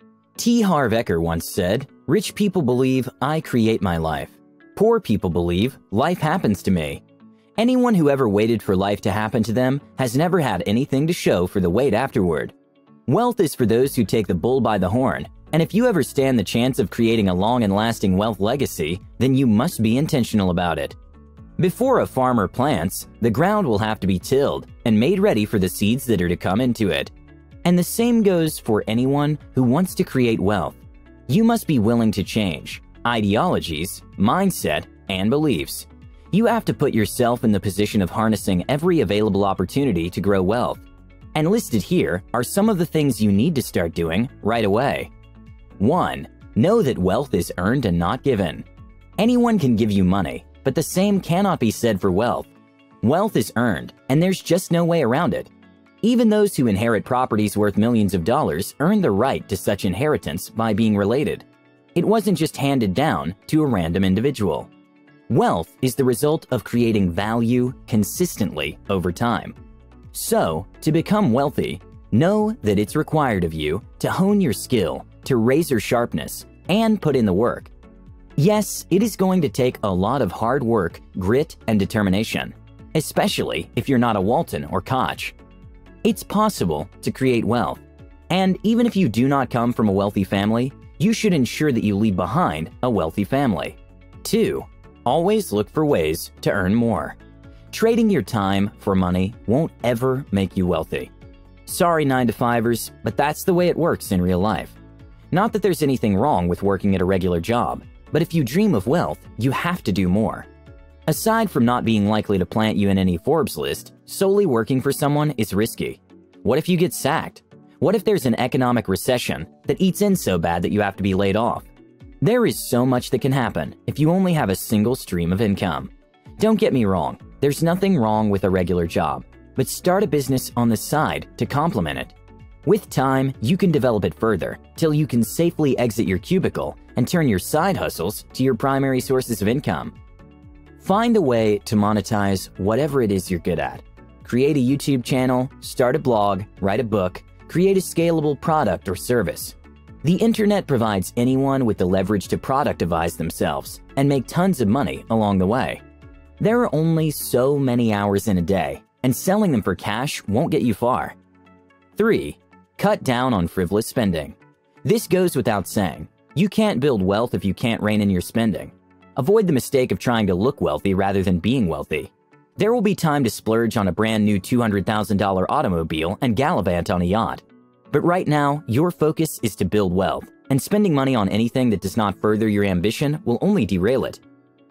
T. Harv Eker once said, Rich people believe I create my life. Poor people believe life happens to me. Anyone who ever waited for life to happen to them has never had anything to show for the wait afterward. Wealth is for those who take the bull by the horn, and if you ever stand the chance of creating a long and lasting wealth legacy, then you must be intentional about it. Before a farmer plants, the ground will have to be tilled and made ready for the seeds that are to come into it. And the same goes for anyone who wants to create wealth. You must be willing to change ideologies, mindset, and beliefs. You have to put yourself in the position of harnessing every available opportunity to grow wealth. And listed here are some of the things you need to start doing right away. 1. Know that wealth is earned and not given. Anyone can give you money, but the same cannot be said for wealth. Wealth is earned, and there's just no way around it. Even those who inherit properties worth millions of dollars earn the right to such inheritance by being related. It wasn't just handed down to a random individual. Wealth is the result of creating value consistently over time. So, to become wealthy, know that it's required of you to hone your skill to razor sharpness and put in the work. Yes, it is going to take a lot of hard work, grit, and determination, especially if you're not a Walton or Koch. It's possible to create wealth, and even if you do not come from a wealthy family, you should ensure that you leave behind a wealthy family. 2. Always look for ways to earn more. Trading your time for money won't ever make you wealthy. Sorry, 9 to 5ers, but that's the way it works in real life. Not that there's anything wrong with working at a regular job, but if you dream of wealth, you have to do more. Aside from not being likely to plant you in any Forbes list, solely working for someone is risky. What if you get sacked? What if there's an economic recession that eats in so bad that you have to be laid off? There is so much that can happen if you only have a single stream of income. Don't get me wrong, there's nothing wrong with a regular job, but start a business on the side to complement it. With time, you can develop it further till you can safely exit your cubicle and turn your side hustles to your primary sources of income. Find a way to monetize whatever it is you're good at. Create a YouTube channel, start a blog, write a book, create a scalable product or service. The internet provides anyone with the leverage to productivize themselves and make tons of money along the way. There are only so many hours in a day, and selling them for cash won't get you far. 3. Cut down on frivolous spending. This goes without saying. You can't build wealth if you can't rein in your spending. Avoid the mistake of trying to look wealthy rather than being wealthy. There will be time to splurge on a brand new $200,000 automobile and gallivant on a yacht. But right now, your focus is to build wealth, and spending money on anything that does not further your ambition will only derail it.